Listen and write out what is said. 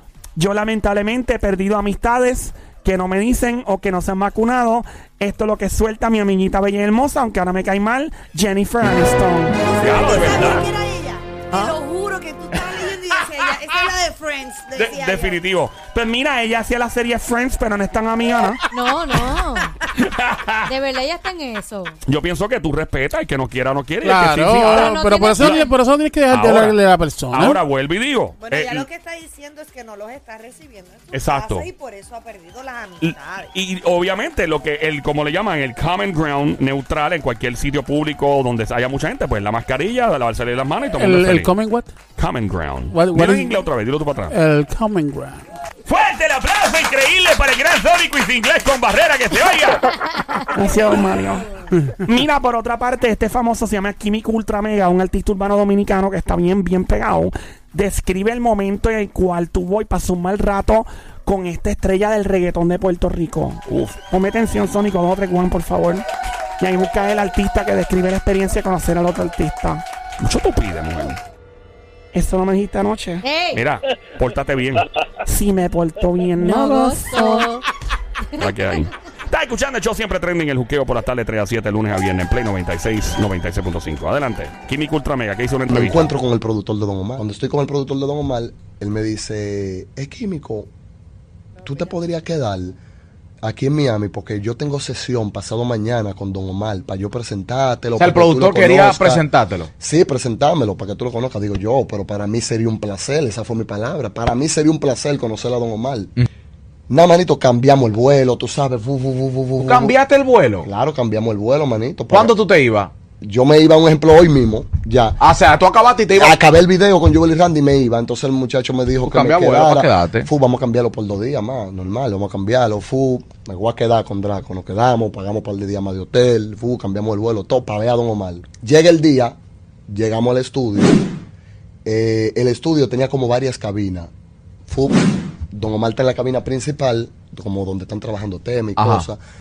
Yo lamentablemente he perdido amistades que no me dicen o que no se han vacunado. Esto es lo que suelta mi amiguita bella y hermosa, aunque ahora me cae mal, Jennifer Aniston. Ya, de verdad. que era ella? Te lo juro que tú estabas leyendo y decía ella. Esa es la de Friends. De- decía ella. definitivo. Pues mira, ella hacía la serie Friends, pero no es tan amiga, ¿no? No, no. De verdad ya está en eso. Yo pienso que tú respetas el que no quiera, no quiere. y el que sí, Claro, sí. Pero pero, no por, tiene- eso, no- por eso no tienes que dejar de Ahora- hablarle a la persona. Ahora vuelvo y digo. Bueno, eh, ya lo que está diciendo es que no los está recibiendo en su Exacto. casa y por eso ha perdido las L- amistades. Y obviamente lo que el como le llaman el common ground neutral en cualquier sitio público donde haya mucha gente, pues la mascarilla, lavarse las manos y todo el el, mundo el feliz. common what? common ground. What- what Dilo en is- inglés otra vez, dilo tú para atrás. El common ground. Fuerte el aplauso increíble para el gran Sónico y sin inglés con barrera que se oiga. Gracias, don Mario. Mira, por otra parte, este famoso se llama Químico Ultra Mega, un artista urbano dominicano que está bien, bien pegado. Describe el momento en el cual tuvo y pasó un mal rato con esta estrella del reggaetón de Puerto Rico. Uf. Ponme atención, Sónico 231, por favor. Y ahí busca el artista que describe la experiencia de conocer al otro artista. Mucho tú pides, mujer. Eso no me dijiste anoche. ¡Ey! Mira, pórtate bien. Si me portó bien, no No gozo. Aquí ahí. Está escuchando el show siempre trending el juqueo por las tardes 3 a 7, lunes a viernes en Play 96, 96.5. Adelante. Químico Ultra Mega, que hizo una Me entrevista. encuentro con el productor de Don Omar. Cuando estoy con el productor de Don Omar, él me dice, es químico, tú te podrías quedar aquí en Miami porque yo tengo sesión pasado mañana con Don Omar para yo presentártelo. O sea, el para que tú lo productor quería conozcas". presentártelo. Sí, presentármelo para que tú lo conozcas. Digo yo, pero para mí sería un placer, esa fue mi palabra. Para mí sería un placer conocer a Don Omar. Nada, manito, cambiamos el vuelo, tú sabes. bu, bu, bu, bu, bu, ¿Tú bu. cambiaste el vuelo? Claro, cambiamos el vuelo, manito. para- ¿Cuándo tú te ibas? Yo me iba, un ejemplo, hoy mismo, ya. Ah, o sea, tú acabaste y te ibas. Acabé el video con Jubilee Randy y me iba. Entonces el muchacho me dijo Tú que me cambia vuelo quedara. pa' quedarte. Fu, vamos a cambiarlo por dos días más, normal, vamos a cambiarlo. Fu, me voy a quedar con Draco, nos quedamos, pagamos un par de días más de hotel. Fu, cambiamos el vuelo, todo para ver a Don Omar. Llega el día, llegamos al estudio. Eh, el estudio tenía como varias cabinas. Fu, Don Omar está en la cabina principal, como donde están trabajando temas y Ajá. cosas.